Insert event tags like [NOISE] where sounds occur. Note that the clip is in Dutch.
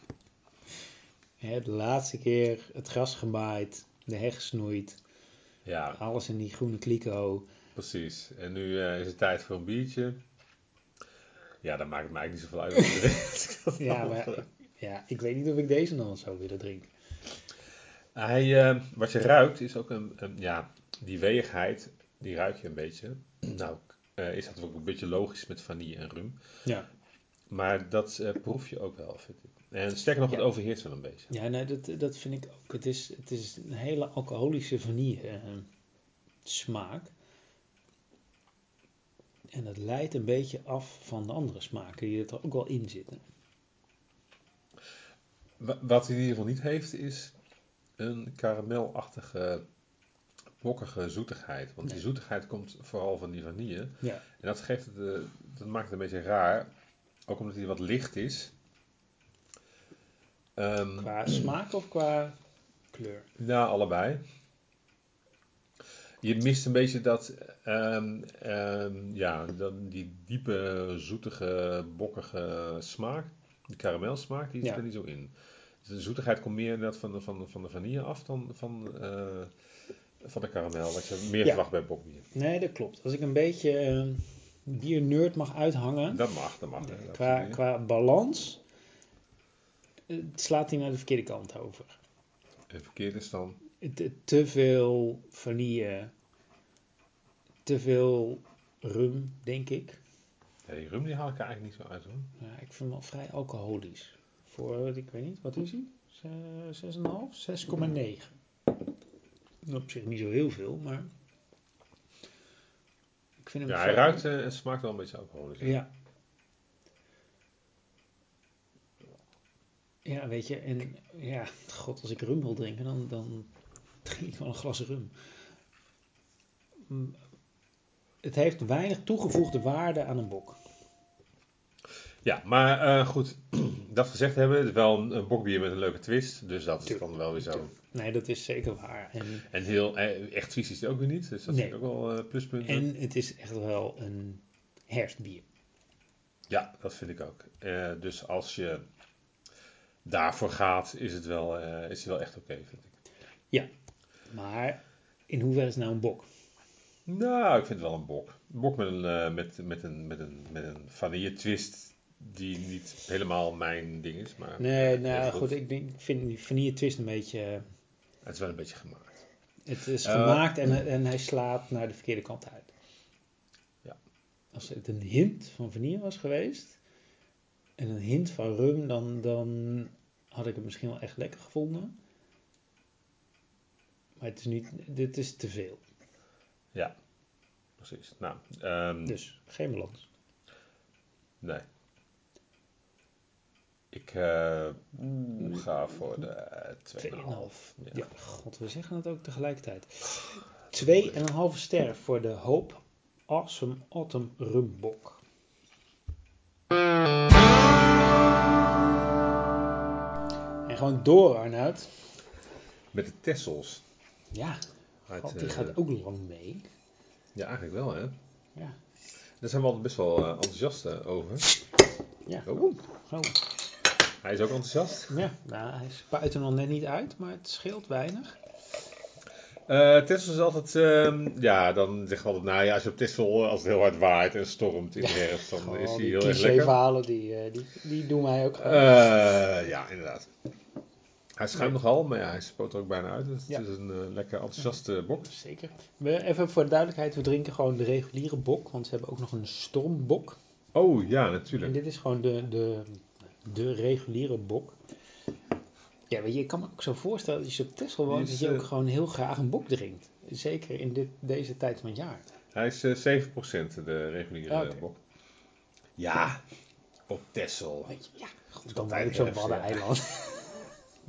De laatste keer het gras gemaaid, de heg gesnoeid, ja, alles in die groene kliko. Precies. En nu eh, is het tijd voor een biertje. Ja, dan maakt het mij eigenlijk niet zoveel uit. [LAUGHS] Ja, maar ja, ik weet niet of ik deze dan zou willen drinken. Hij, eh, wat je ruikt is ook een, een- ja, die weegheid, die ruik je een beetje. Nou, eh, is dat ook een beetje logisch met vanille en rum. Ja, Maar dat proef je ook wel, vind ik. En sterker nog, het overheerst wel een beetje. ja nee, dat, dat vind ik ook. Het is, het is een hele alcoholische vanille smaak. En dat leidt een beetje af van de andere smaken die er ook wel in zitten. Wa- Wat hij in ieder geval niet heeft, is een karamelachtige, bokkige zoetigheid. Want die zoetigheid komt vooral van die vanille. Ja. En dat, geeft het, eh, dat maakt het een beetje raar. Ook omdat hij wat licht is. Ehm, Qua smaak of qua kleur? Nou, allebei. Je mist een beetje dat, ehm, ehm, ja, die diepe, zoetige, bokkige smaak. Die karamelsmaak, die zit Ja. er niet zo in. De zoetigheid komt meer inderdaad van de, van de, van de vanille af dan van, eh, van de karamel. Wat je meer Ja. verwacht bij bokbier. Nee, dat klopt. Als ik een beetje eh biernerd mag uithangen, Dat mag, dat mag. hè, qua, qua balans, eh, slaat hij naar de verkeerde kant over. En verkeerd is dan... Te, veel vanille, te veel rum, denk ik. Ja, die rum die haal ik er eigenlijk niet zo uit hoor. Ja, ik vind hem wel vrij alcoholisch. Voor, ik weet niet, wat is hij? Zes- 6,5? 6,9. Op zich niet zo heel veel, maar... Ik vind hem Ja, hij ruikt eh, en smaakt wel een beetje alcoholisch. Ja. Ja, weet je, en ja, [LAUGHS] god, als ik rum wil drinken, dan, dan drink ik wel een glas rum. Het heeft weinig toegevoegde waarde aan een bok. Ja, maar eh, goed, [CLEARS THROAT] dat gezegd hebben, het is wel een, een bokbier met een leuke twist, dus dat is Tuurlijk, dan wel weer zo. Nee, dat is zeker waar. En, En heel eh, echt vies is het ook weer niet, dus dat Nee. ik ook wel eh, pluspunten. en het is echt wel een herfstbier. Ja, dat vind ik ook. Dus als je daarvoor gaat, is het wel, is het wel echt oké, vind ik. Maar in hoeverre is het nou een bok? Nou, ik vind het wel een bok. Een bok met een, eh, met, met een, met een, met een vanille twist die niet helemaal mijn ding is, maar Nee, nou heel goed, ik denk, ik vind die vanille twist een beetje... eh, het is wel een beetje gemaakt. Het is Eh, gemaakt en, en hij slaat naar de verkeerde kant uit. Ja. Als het een hint van vanille was geweest en een hint van rum, dan, dan had ik het misschien wel echt lekker gevonden. Maar het is niet, dit is te veel. Precies. Nou, ehm, Dus geen balans. nee. Ik eh, ga voor de eh, 2,5. 2,5. Ja, god, we zeggen het ook tegelijkertijd. 2,5 ster voor de Hope Awesome Autumn Rum Bock. En gewoon door, Arnoud. Met de Tessels. Ja, Uit, die eh, gaat ook lang mee. Ja, eigenlijk wel, hè? Ja. Daar zijn we altijd best wel eh, enthousiast eh, over. Ja. Oh, Oh, hij is ook enthousiast. ja. Nou, hij spuit er nog net niet uit, maar het scheelt weinig. Tessel is altijd, ehm, ja, dan zeggen we altijd, nou ja, als je op Tessel, eh, als het heel hard waait en stormt in de herfst, dan is hij heel erg lekker. die, eh, die, die doen mij ook ja, inderdaad. Hij schuimt Nee. nogal, maar ja, hij spoot er ook bijna uit. Dus Ja. het is een eh, lekker enthousiaste bok. Zeker. We, even voor de duidelijkheid, we drinken gewoon de reguliere bok, want ze hebben ook nog een stormbok. Oh, ja, En natuurlijk. dit is gewoon de, de, de reguliere bok. Ja, weet je, ik kan me ook zo voorstellen dat als je op Texel woont, dat je ook eh, gewoon heel graag een bok drinkt. Zeker in dit, deze tijd van het jaar. Hij is eh 7% de reguliere Ah, oké. bok. Ja, op je, ja, goed, dan woon ik zo'n. Waddeneiland. [LAUGHS]